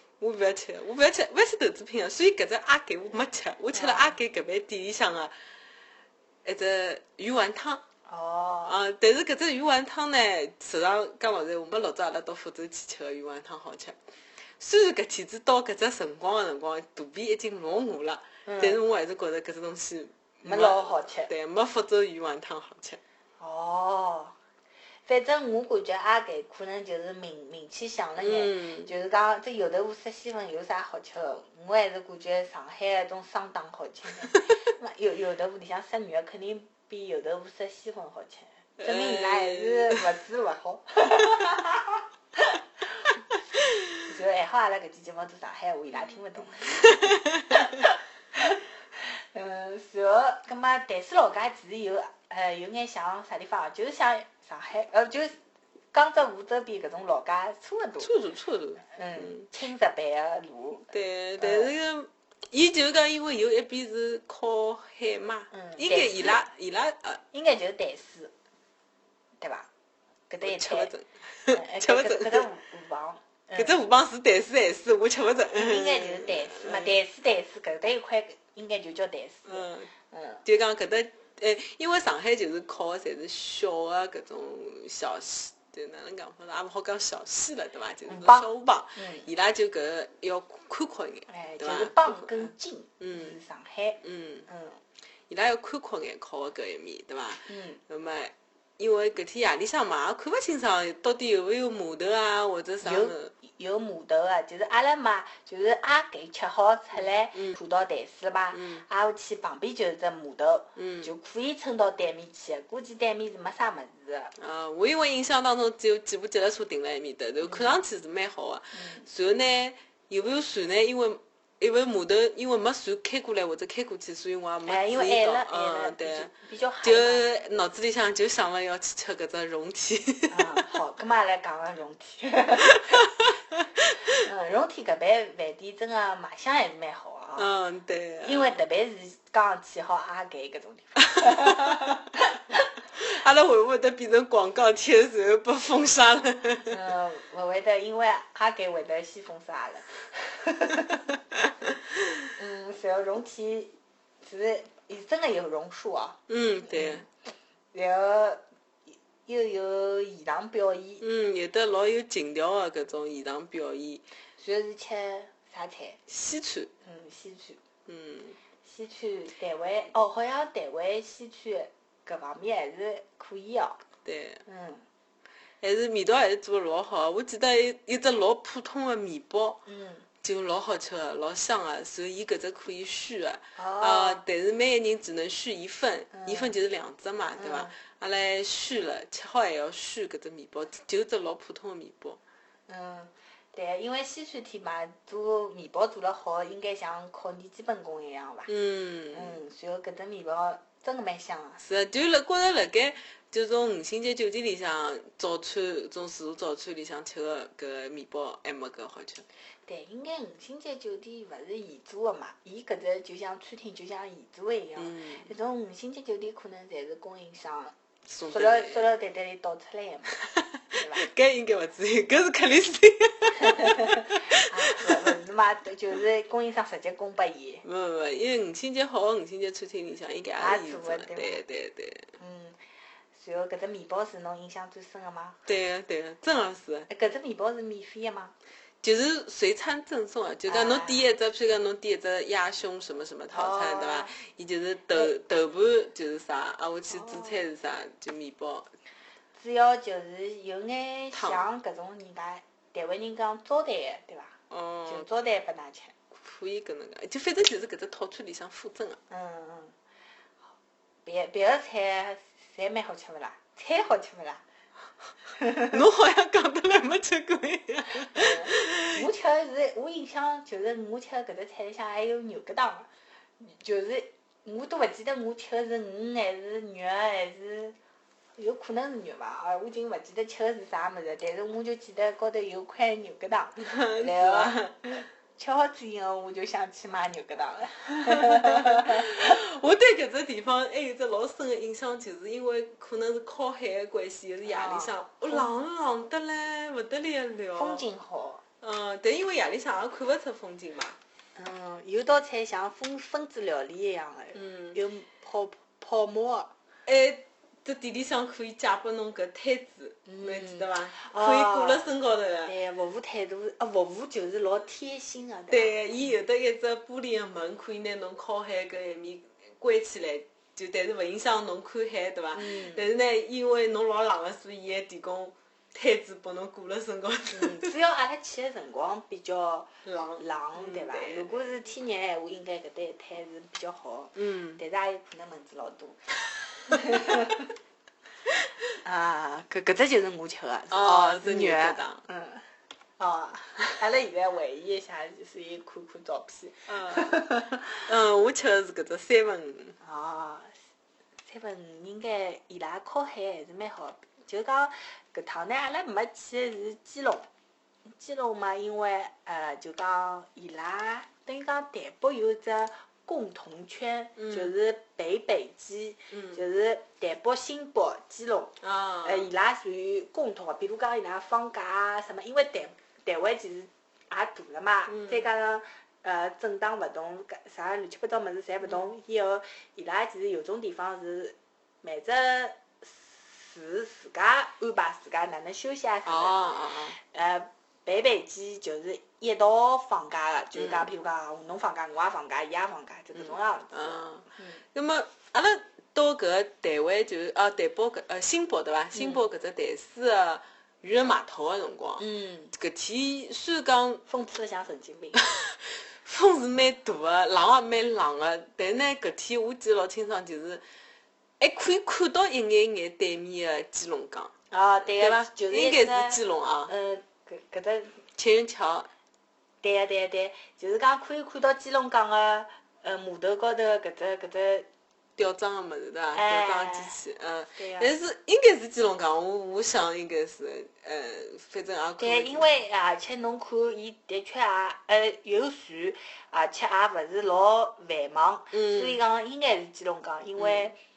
我勿要吃，我勿要吃，勿要吃豆制品个，啊所以搿只阿给我没吃，我吃了阿给搿爿店里向个啊一只鱼丸汤。哦，啊，但是搿只鱼丸汤呢，实际上讲老实闲话，没老早阿拉到福州去吃个鱼丸汤好吃。虽然搿天子到搿只辰光个辰光，肚皮已经老饿了，但是我还是觉着搿只东西嗯没老好吃对，没福州鱼丸汤好吃。哦，反正我感觉阿给可能就是名名气响了眼，嗯就是讲这油豆腐塞细粉有啥好吃的？我还是感觉上海的种上档好吃眼。那油油豆腐里向塞肉肯定比油豆腐塞细粉好吃，证明伊拉还是勿知勿好。就还好阿拉搿期节目做上海话，伊拉听勿懂。嗯，然后，葛末台师老家其实有呃有眼像啥地方啊，就是像上海，呃，就是江浙沪周边搿种老家差勿多。错错错错。嗯，轻日版个路，对，但是伊就是讲，因为有一边是靠海嘛嗯，应该伊拉伊拉呃应该就是台师，对伐？搿搭一吃勿带，准，嗯吃勿搿准搿搭河房，嗯搿只河浜是台式台式，我吃勿准。应该就是台师嘛，台师台师搿搭一块应该就叫台师。嗯。嗯，就讲搿搭，诶，因为上海就是靠的侪是小的搿种小戏，就哪能讲法呢？也勿好讲小戏了，对伐？就是嗯说帮小舞帮嗯，伊拉就搿个要宽阔一哎，眼，对就伐是？帮跟金嗯是上海，嗯，嗯伊拉要宽阔眼靠的搿一面，对伐？嗯那么，因为搿天夜里向嘛，也看勿清爽到底有勿有码头啊，或者啥物有事。有码头个，就是阿拉嘛，就是阿搿吃好出来嗯，爬到淡水吧嗯，挨下啊去旁边就是只码头，嗯就可以撑到对面去的。估计对面是没啥物事的。啊，我因为印象当中只有几部脚踏车停辣埃面搭，嗯然后看上去是蛮好个。然后呢，有没有船呢？因为因为码头因为没船开过来或者开过去，所以我也哎，没因注为意矮到了。矮了，嗯，比对较。比较海嘛。就脑子里向就想了要去吃搿只 融体，嗯，好，咁嘛来讲讲荣 体。嗯，荣体搿爿饭店真个卖相还是蛮好啊。嗯，对。因为特别是刚刚去好阿改搿种地 方，阿拉会勿会得变成广告贴，然后被封杀了？ 嗯，勿会得因为阿改会得先封杀了。 嗯，然后容体是伊真的有榕树哦，嗯，对，然后又有现场表演，嗯，有的老有情调啊的搿种现场表演，然后是吃啥菜？西餐，嗯，西餐，嗯，西餐台湾哦，好像台湾西餐搿方面还是可以哦。对，嗯还是味道还是做得老好。啊我记得有有只老普通的面包，嗯，就老好吃的，老香的，所以伊搿只可以续的。啊哦，，但是每个人只能续一份，一份嗯就是两只嘛，对伐嗯？阿拉续了，吃好还要续搿只面包，就只老普通的面包。嗯，对，因为西餐厅嘛，做面包做了好，应该像考验基本功一样吧。嗯，嗯，然后搿只面包真的蛮香的、是啊，就辣觉着辣盖就从五星级酒店里向早餐，种自助早餐里向吃个搿个面包还没搿好吃。对，应该五星级酒店勿是现做的嘛，伊搿只就像餐厅就像现做的一样。嗯，搿种五星级酒店可能侪是供应商送塑得料来塑料袋袋里倒出来的 嘛，对伐？搿 应该勿至于，搿是克里斯汀。啊，勿勿是嘛，就是供应商直接供拨伊。勿勿，因为五星级好的五星级餐厅里向应该也也有做的的对对伐对对嗯，然后搿只面包是侬印象最深的吗？对个对个，真个是，哎搿只面包是免费的吗？就是随餐赠送啊，就讲侬啊点一只，譬如讲侬点一只鸭胸什么什么套餐，对伐哦？伊就是豆豆瓣就是啥，啊，我去主菜是啥，就面包。主要就是有眼烫像搿种人家台湾人讲招待的，对伐？就哦，招待拨㑚吃。可以搿能介，就反正就是搿只套餐里向附赠个。嗯嗯。别别的菜侪蛮好吃勿啦？菜好吃勿啦？侬好像讲得来没吃过一样。 我吃的是，我印象就是我吃的搿只菜里向还有牛疙瘩嘛，就是我都勿记得我吃的是鱼还是肉还是，有可能是肉伐？啊，我已经勿记得吃的是啥物事，但是我就记得高头有块牛疙瘩，然后 吃好之后我就想去买牛疙瘩了。 我对搿只地方还有只老深个印象，就是因为可能是靠海个关系，是夜里向，我冷冷得来勿得了了。哦风。景好，嗯，但因为夜里向也看勿出风景嘛。嗯，有道菜像分分子料理一样的，嗯。有泡泡馍的。哎，只店里向可以借拨侬搿摊子，嗯侬还记得伐？哦可以挂辣身高头个。对，哎服务态度啊，服务就是老贴心的、对吧。对，伊有得一只玻璃个门，可以拿侬靠海搿一面关起来，就但是勿影响侬看海，对伐？嗯但是呢，因为侬老冷个，所以伊还提供摊子拨侬挂辣身高头。 嗯，主要阿拉去的辰光比较冷冷，对伐？嗯对如果是天热的闲话，应该搿搭一摊是比较好，嗯，但是啊也有可能蚊子老 多。啊，搿搿只就是我吃的，哦是是牛牛的疙瘩嗯，哦，阿拉现在回忆一下，就是也看看照片。嗯，嗯，我吃的是搿只三文鱼，哦，三分五应该伊拉靠海还是蛮好，就讲搿趟呢，阿拉没去的是基隆，基隆嘛，因为呃，就讲伊拉等于讲台北有一只共同圈，嗯就是北北基，嗯，就是台北、新北、基隆，啊，呃，伊拉属于共同的，比如讲伊拉放假啊什么，因为台台湾其实也大了嘛嗯，再加上呃政党勿同，搿啥乱七八糟物事侪勿嗯同，以后伊拉其实有种地方是每只市自家安排自家哪能休息啊哦啥的，哦哦，呃陪陪机就是一道放假的，就是讲嗯哦譬如讲侬放假我也放假，伊也放假，就搿种样子。嗯嗯，那么阿拉到搿个台湾就是呃台北搿呃新北对伐？新北搿只台水个渔人码头个辰光，嗯，搿天虽然讲讽刺得像神经 病。风是蛮大个，浪也蛮浪个，但呢搿天我记得老清爽，就是还可以看到一眼眼对面个基隆港，哦，对对伐个，？就是应一该是只基隆啊，嗯，搿搿只千元桥。对个对个对，就是讲可以看到基隆港个呃码头高头的搿只搿只，吊装个物事对伐？哎吊装个机器，嗯，对啊但是应该是基隆港，我我想应该是，呃，反正也可以对，因为而且侬看，伊的确也呃有船，而且也勿是老繁忙，嗯所以讲应该是基隆港，因为